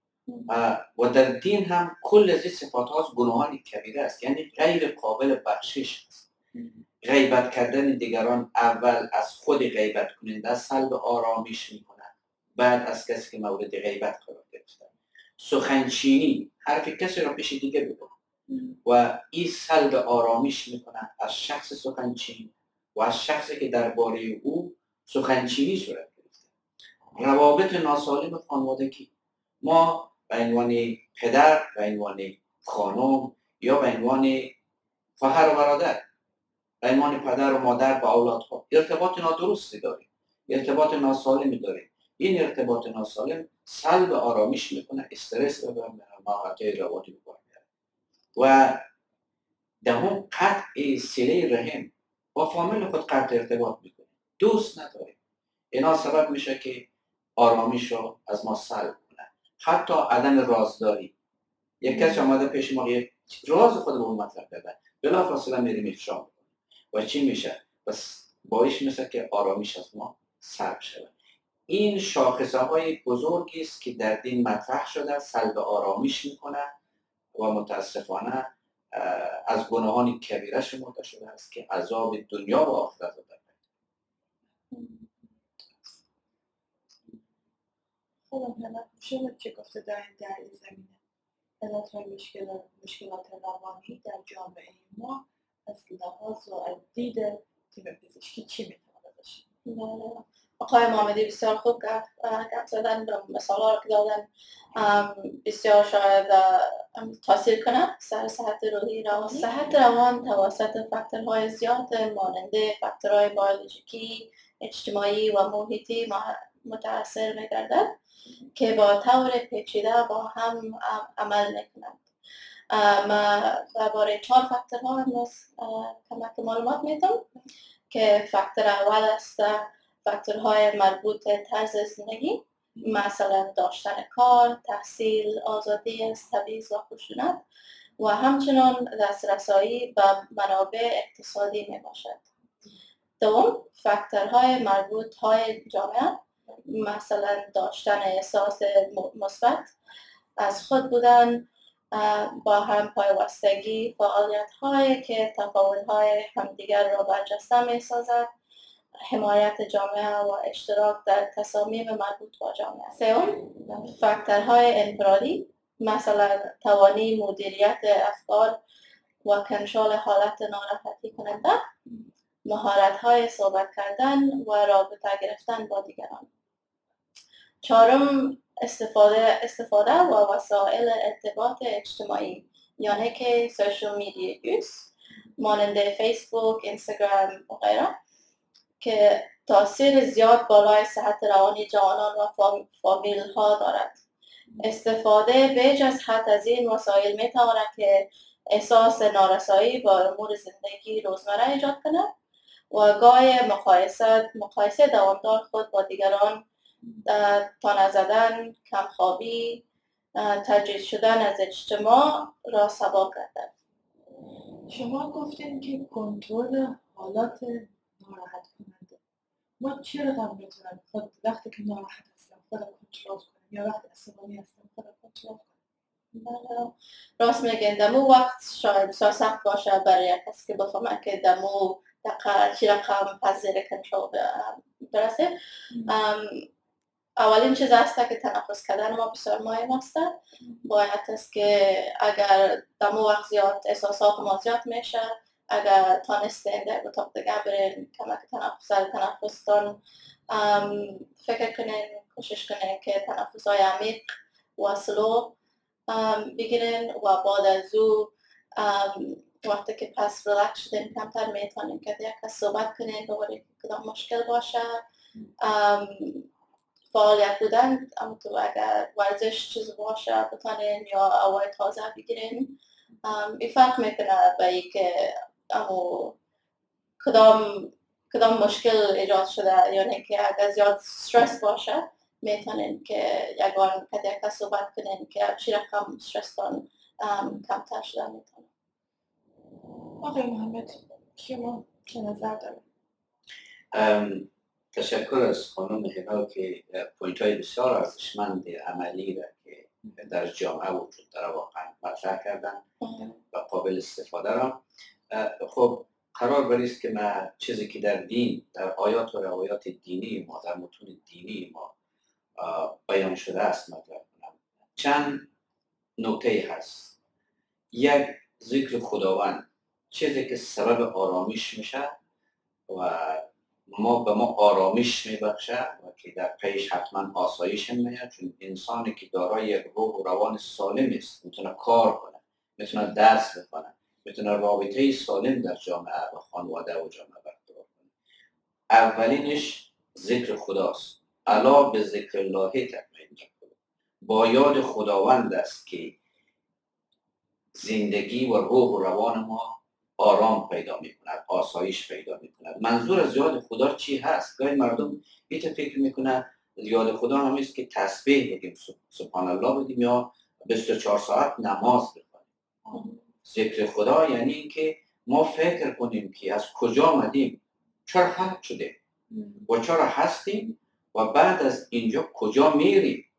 و در دین هم کل از این صفات هاست گناهان کبیره است. یعنی غیر قابل بخشش است. غیبت کردن دیگران اول از خود غیبت کننده سلب آرامش می‌کنه بعد از کسی که مورد غیبت قرار گرفته. سخنچینی حرف کسی را پیش دیگه بگو و این سلب آرامش می‌کنن از شخص سخنچین و از شخصی که درباره او سخنچینی صورت روابط ناسالم خانوادگی ما به عنوان پدر به عنوان خانم یا به عنوان خواهر و برادر؟ به عنوان پدر و مادر با اولادها ارتباط نادرستی داریم. ارتباط ناسالمی داریم. این ارتباط ناسالم سلب آرامش می‌کنه. استرس و ناراحتی روانی می‌کنه و دهم قطع سله رحم. با فامیل خود قطع ارتباط می‌کنه دوست نداریم. اینا سبب میشه که آرامیش رو از ما سلب کنه حتی عدم رازداری. یک کسی آمده پیش ما یک راز خود به اون کرده بلا فاصله میریم افشا و چی میشه؟ بس باعث میشه که آرامیش از ما سلب شود. این شاخصه های بزرگی است که در دین مطرح شده سلب آرامیش می‌کنه و متاسفانه از گناهان کبیره شمرده شده است که عذاب دنیا و آخرت رو خب شما چه گفته در این زمینه. علت های مشکلات, روانی در جامعه ما از لحاظ و از دید تیم پزشکی چی می‌تونه باشه. آقای محمدی بسیار خوب گفت زدن مثال ها که دادن بسیار شاید تاثیر کنه سر صحت روحی روانی صحت روان توسط فاکتورهای زیاد ماننده فاکتورهای بیولوژیکی اجتماعی و محیطی متاثر میگردد. که با طور پیچیده با هم عمل می‌کنند ما درباره چهار فاکتور ها کمک معلومات می‌تونم که فاکتور اول است فاکتورهای مربوط طرز زندگی مثلا داشتن کار، تحصیل، آزادی از تبعیض و خشونت و همچنان دسترسایی به منابع اقتصادی می باشد. دوم فاکتورهای مربوط های جامعه مثلا داشتن احساس مثبت از خود بودن با هم پایوستگی فعالیت هایی که تفاوت های همدیگر را برجسته می سازد حمایت جامعه و اشتراک در تصامیم مربوط با جامعه. سوم فاکتورهای انفرادی مثلا توانی مدیریت افکار و کنترل حالت ناراحتی کننده مهارت های صحبت کردن و رابطه گرفتن با دیگران. چهارم استفاده استفاده و وسایل ارتباط اجتماعی یعنی که سوشل میدیا یوز مانند فیسبوک، اینستاگرام و غیره که تاثیر زیاد بالای صحت روانی جوانان و فامیل ها دارد. استفاده بیج از حد از این وسایل می تواند که احساس نارسایی با امور زندگی روزمره ایجاد کند و گاه مقایسه مقایسه دوامدار خود با دیگران تا نزدن کمخوابی تجریز شدن از اجتماع را سبا کردن. شما گفتین که کنترل حالات ناراحت کننده. ما چرا هم می‌تونم خود وقتی که ناراحت هستم خودم کنترل کنم یا وقتی عصبانی هستم خودم کنترل کنم. راست میگن دمو وقت شاید بسیار سخت باشه برای کسی که بفهمه که دمو دقیقا چی رقم پذیر کنترل برسه اولین چیز است که تنفس کردن ما بسیار مهم است. باید است که اگر دمو وقت زیاد احساسات ما زیاد میشه اگر تانستین در اتاق دیگه برین کمک تنفس تنفستان فکر کنین کوشش کنین که تنفس های عمیق و سلو بگیرین و بعد از او وقتی که پس ریلکس شدین کمتر می‌تونین که یک صحبت کنین به کدام مشکل باشه. فعالیت بودن تو اگر ورزش چیز باشه بتانین یا اوای تازه بگیرین این فرق می‌کنه به ای که امو کدام کدام مشکل ایجاد شده یعنی که اگر زیاد استرس باشه می‌تونین که یگان که یک صحبت کنین که چی رقم استرس دان کمتر شده می‌تونه. آقای محمد شما چه نظر دارید؟ تشکر از خانم هنا که پوینت های بسیار ارزشمند عملی را که در جامعه وجود داره واقعا مطرح کردن و قابل استفاده را. خب قرار بریست که ما چیزی که در دین در آیات و روایات دینی ما در متون دینی ما بیان شده است مطرح کنم. چند نکته هست. یک ذکر خداوند. چیزی که سبب آرامش میشه و ما به ما آرامش میبخشه و که در پیش حتما آسایش میاد چون انسانی که دارای یک روح و روان سالم است می‌تونه کار کنه می‌تونه درس بخونه می‌تونه رابطه سالم در جامعه و خانواده و جامعه برقرار کنه. اولینش ذکر خداست. علا به ذکر الله تطمئن با یاد خداوند است که زندگی و روح و روان ما آرام پیدا می کند آسایش پیدا می کند منظور از یاد خدا چی هست؟ گاهی مردم ایت فکر می‌کنه یاد خدا هم است که تسبیح بگیم سبحان الله بگیم یا 24 ساعت نماز بخونیم. ذکر خدا یعنی اینکه ما فکر کنیم که از کجا آمدیم چرا خلق شده و چرا هستیم و بعد از اینجا کجا میریم.